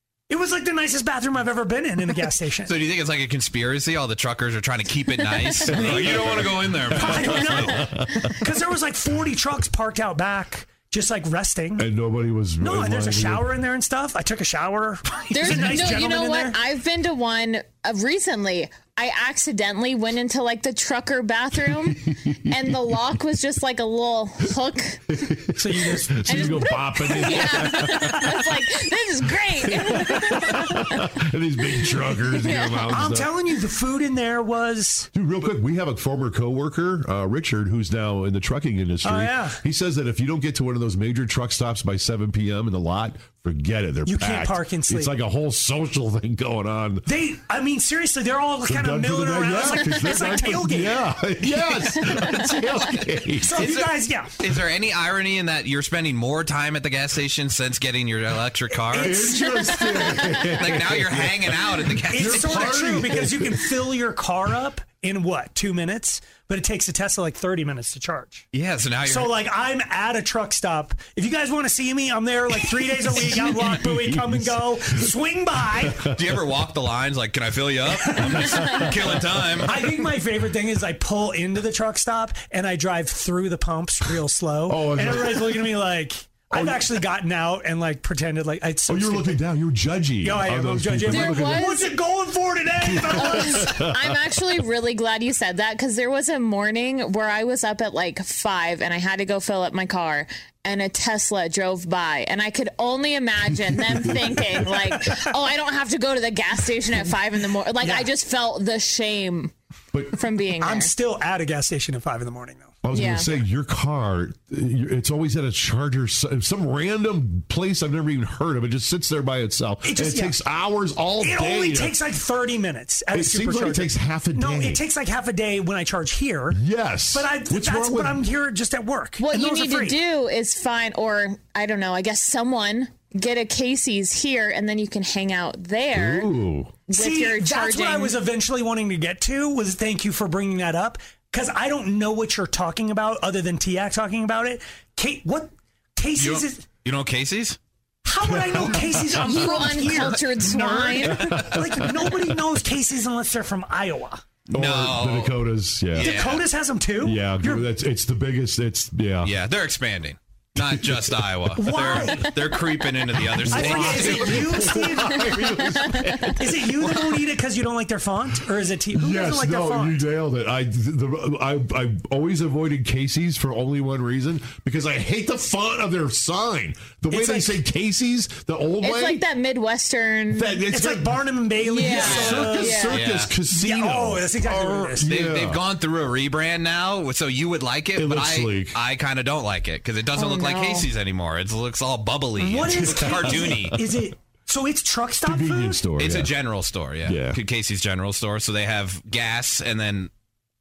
It was like the nicest bathroom I've ever been in in a gas station. So do you think it's like a conspiracy? All the truckers are trying to keep it nice. They're like, you don't want to go in there. I don't know. Because there was like 40 trucks parked out back, just like resting. And nobody was. No, and there's a lying to you. shower in there and stuff. I took a shower. There's a nice no, you gentleman know in what? there. I've been to one uh, recently. I accidentally went into like the trucker bathroom, and the lock was just like a little hook. So you just, so you go bopping. in I was like, "This is great." These big truckers. you know, mountain I'm stuff. telling you, the food in there was. Dude, real quick, we have a former coworker, uh, Richard, who's now in the trucking industry. Oh, yeah. He says that if you don't get to one of those major truck stops by 7 p.m. in the lot, forget it. They're You can't packed. park and sleep. It's like a whole social thing going on. They, I mean, seriously, they're all kind They're of done for the milling night. around. Yeah, it's 'cause like, they're it's like done for- tailgating. Yeah, yes, tailgate. So you guys, yeah. Is there any irony in that you're spending more time at the gas station since getting your electric car? It's- Interesting. like now you're hanging out at the gas It's station. sort of true because you can fill your car up in what two minutes, but it takes a Tesla like thirty minutes to charge. Yeah, so now you're. So like I'm at a truck stop. If you guys want to see me, I'm there like three days a week. I'm lock buoy, come and go, swing by. do you ever walk the lines? Like, can I fill you up? I'm just killing time. I think my favorite thing is I pull into the truck stop and I drive through the pumps real slow. Oh, and okay. everybody's looking at me like I've actually gotten out and like pretended like it's so Oh, you're stupid. looking down. You're judgy. Yo, I of am. I'm those judgy. people. There Look at was- them. What's it going for today, fellas? I'm actually really glad you said that because there was a morning where I was up at like five and I had to go fill up my car and a Tesla drove by and I could only imagine them thinking like, oh, I don't have to go to the gas station at five in the morning. Like I just felt the shame from being there. I'm still at a gas station at five in the morning though. I was Yeah. going to say your car. you- It's always at a charger, s- some random place I've never even heard of. It just sits there by itself. It just- and it yeah. takes hours all day. It only to- takes like 30 minutes. At It a seems like it supercharger. takes half a No, day. it takes like half a day when I charge here. Yes. But I, What's that's, wrong with- but I'm here just at work. What and you those are need to free. do is find, or I don't know, I guess someone get a Casey's here and then you can hang out there. Ooh. with See, your that's what I charging. was eventually wanting to get to. Was thank you for bringing that up because I don't know what you're talking about other than Tiak talking about it. Kate, what You Casey's don't, is? you know Casey's? How would I know Casey's? I'm You from here, uncultured nerd. swine. like nobody knows Casey's unless they're from Iowa. Or the Dakotas. Yeah. Dakotas has them too. Yeah, that's it's the biggest. It's yeah. Yeah, they're expanding. Not just Iowa. Why? They're, they're creeping into the other I states. forget, is it you, Steve? is it you that won't eat it because you don't like their font, or is it T? Who doesn't Yes, like their no, font? you nailed it. I, the, I, I always avoided Casey's for only one reason because I hate the font of their sign. The way It's they like- say Casey's, the old It's way. like that Midwestern. That- it's It's like like- Barnum and Bailey. Yeah. circus, Yeah. circus, Yeah. casino. Oh, that's exactly what it is. They, Yeah. They've gone through a rebrand now, so you would like it, It but looks I, sleek. I kind of don't like it because it doesn't Oh, look like no. Casey's anymore. It looks all bubbly. What it is looks cartoony? Is it so? It's truck stop food. It's a general store, yeah. Casey's general store. So they have gas and then